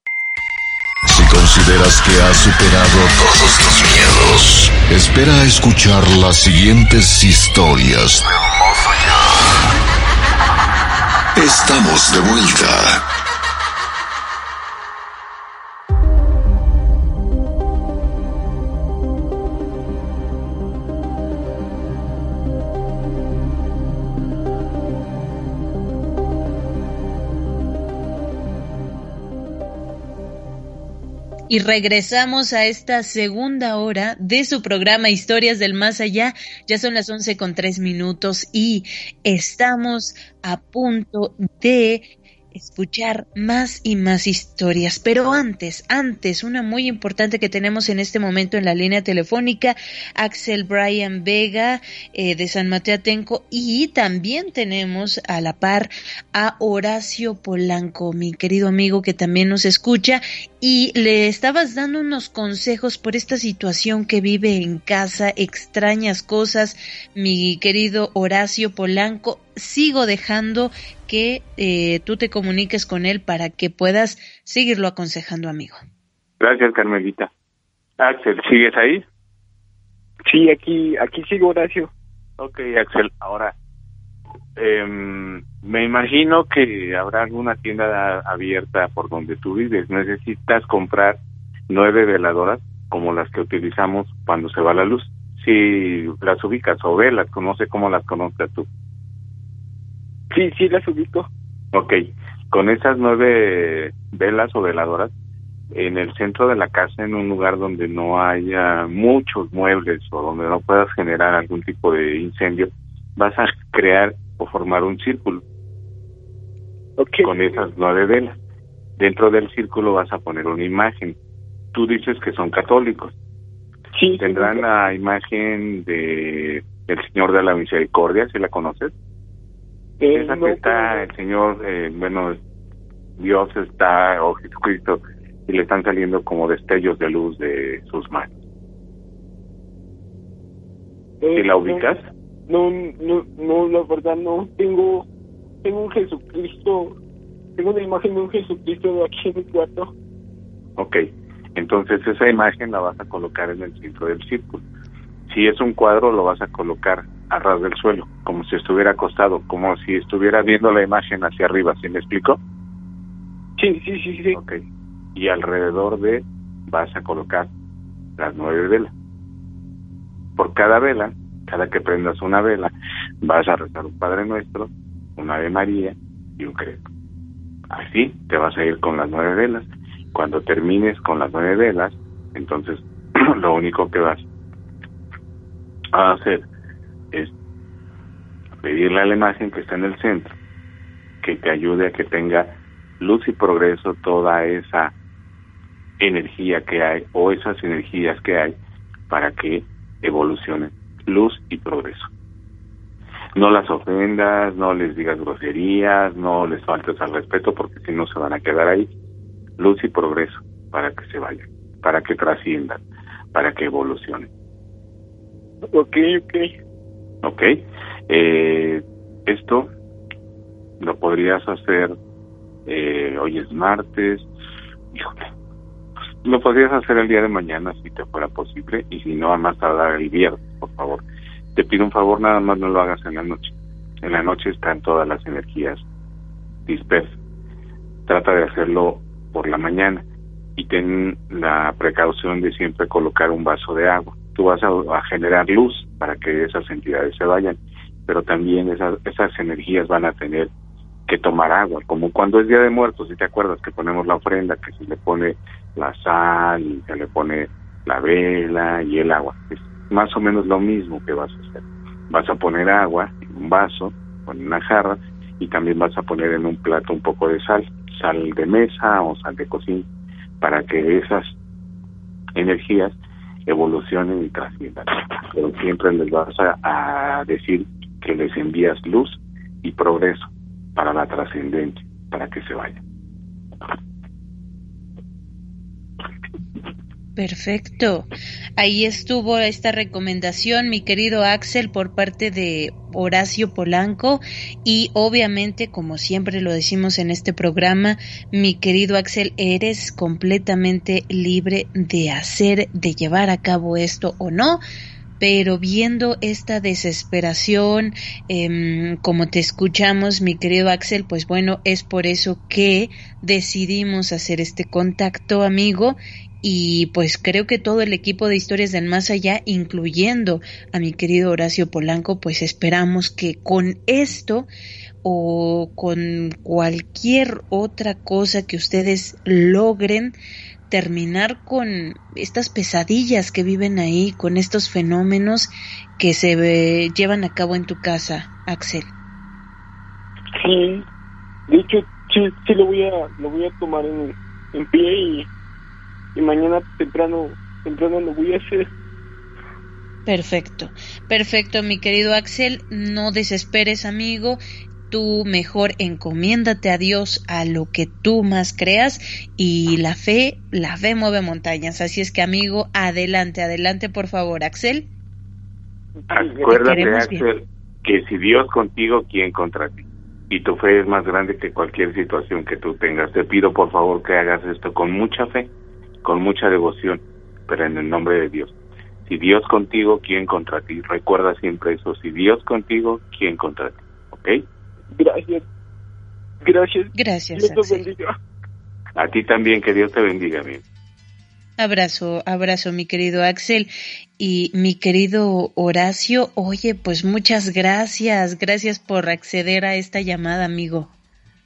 Si consideras que has superado todos tus miedos, espera a escuchar las siguientes historias Estamos de vuelta. Y regresamos a esta segunda hora de su programa Historias del Más Allá. Ya son las once con tres minutos y estamos a punto de escuchar más y más historias. Pero antes, antes, una muy importante que tenemos en este momento en la línea telefónica, Axel Brian Vega eh, de San Mateo Atenco y también tenemos a la par a Horacio Polanco, mi querido amigo que también nos escucha y le estabas dando unos consejos por esta situación que vive en casa, extrañas cosas, mi querido Horacio Polanco. Sigo dejando que eh, tú te comuniques con él para que puedas seguirlo aconsejando, amigo. Gracias, Carmelita. Axel, ¿sigues ahí? Sí, aquí, aquí sigo, Horacio. Ok, Axel, ahora, eh, me imagino que habrá alguna tienda abierta por donde tú vives. Necesitas comprar nueve veladoras como las que utilizamos cuando se va la luz. Si las ubicas o velas, no sé cómo las conozcas tú. Sí, sí las ubico. Ok, con esas nueve velas o veladoras, en el centro de la casa, en un lugar donde no haya muchos muebles o donde no puedas generar algún tipo de incendio, vas a crear o formar un círculo con esas nueve velas. Dentro del círculo vas a poner una imagen. Tú dices que son católicos. Sí. Tendrán la imagen de el Señor de la Misericordia, si la conoces. Eh, Esa que está el Señor, eh, bueno, Dios está, o Jesucristo, y le están saliendo como destellos de luz de sus manos. Eh, la ubicas? No, no, no, la verdad no. Tengo, tengo un Jesucristo, tengo una imagen de un Jesucristo de aquí en mi cuarto. Ok, entonces esa imagen la vas a colocar en el centro del círculo. Si es un cuadro, lo vas a colocar a ras del suelo, como si estuviera acostado, como si estuviera viendo la imagen hacia arriba, ¿sí me explico? Sí, sí, sí, sí. Ok, y alrededor de vas a colocar las nueve velas. Por cada vela cada que prendas una vela, vas a rezar un Padre Nuestro, una Ave María y un credo. Así te vas a ir con las nueve velas. Cuando termines con las nueve velas, entonces lo único que vas a hacer es pedirle a la imagen que está en el centro que te ayude a que tenga luz y progreso toda esa energía que hay o esas energías que hay para que evolucionen luz y progreso. No las ofendas, no les digas groserías, no les faltes al respeto porque si no se van a quedar ahí. Luz y progreso para que se vayan, para que trasciendan, para que evolucionen. Ok, ok. Ok. Eh, esto lo podrías hacer, eh, hoy es martes, híjole, lo podrías hacer el día de mañana si te fuera posible y si no, a más tardar el viernes, por favor. Te pido un favor, nada más no lo hagas en la noche. En la noche están todas las energías dispersas. Trata de hacerlo por la mañana y ten la precaución de siempre colocar un vaso de agua. Tú vas a, generar luz para que esas entidades se vayan, pero también esas, esas energías van a tener que tomar agua, como cuando es Día de Muertos, si te acuerdas que ponemos la ofrenda, que se le pone la sal, y se le pone la vela y el agua. Es más o menos lo mismo que vas a hacer. Vas a poner agua en un vaso o en una jarra y también vas a poner en un plato un poco de sal, sal de mesa o sal de cocina, para que esas energías evolucionen y trasciendan. Pero siempre les vas a, a decir que les envías luz y progreso para la trascendencia, para que se vayan. Perfecto. Ahí estuvo esta recomendación, mi querido Axel, por parte de Horacio Polanco y obviamente, como siempre lo decimos en este programa, mi querido Axel, eres completamente libre de hacer, de llevar a cabo esto o no pero viendo esta desesperación, em, como te escuchamos, mi querido Axel, pues bueno, es por eso que decidimos hacer este contacto, amigo, y pues creo que todo el equipo de historias del más allá, incluyendo a mi querido Horacio Polanco, pues esperamos que con esto o con cualquier otra cosa que ustedes logren, terminar con estas pesadillas que viven ahí, con estos fenómenos que se llevan a cabo en tu casa, Axel. Sí, de hecho, sí, sí lo voy a, lo voy a tomar en, en pie y, y mañana temprano, temprano lo voy a hacer. Perfecto, perfecto, mi querido Axel, no desesperes, amigo, tú mejor encomiéndate a Dios a lo que tú más creas y la fe, la fe mueve montañas. Así es que amigo, adelante, adelante por favor, Axel. Acuérdate, Axel, que si Dios contigo, ¿quién contra ti? Y tu fe es más grande que cualquier situación que tú tengas. Te pido por favor que hagas esto con mucha fe, con mucha devoción, pero en el nombre de Dios. Si Dios contigo, ¿quién contra ti? Recuerda siempre eso. Si Dios contigo, ¿quién contra ti? ¿Ok? Gracias. Gracias. Gracias. Dios te bendiga. A ti también, que Dios te bendiga, bien. Abrazo, abrazo, mi querido Axel. Y mi querido Horacio, oye, pues muchas gracias, gracias por acceder a esta llamada, amigo.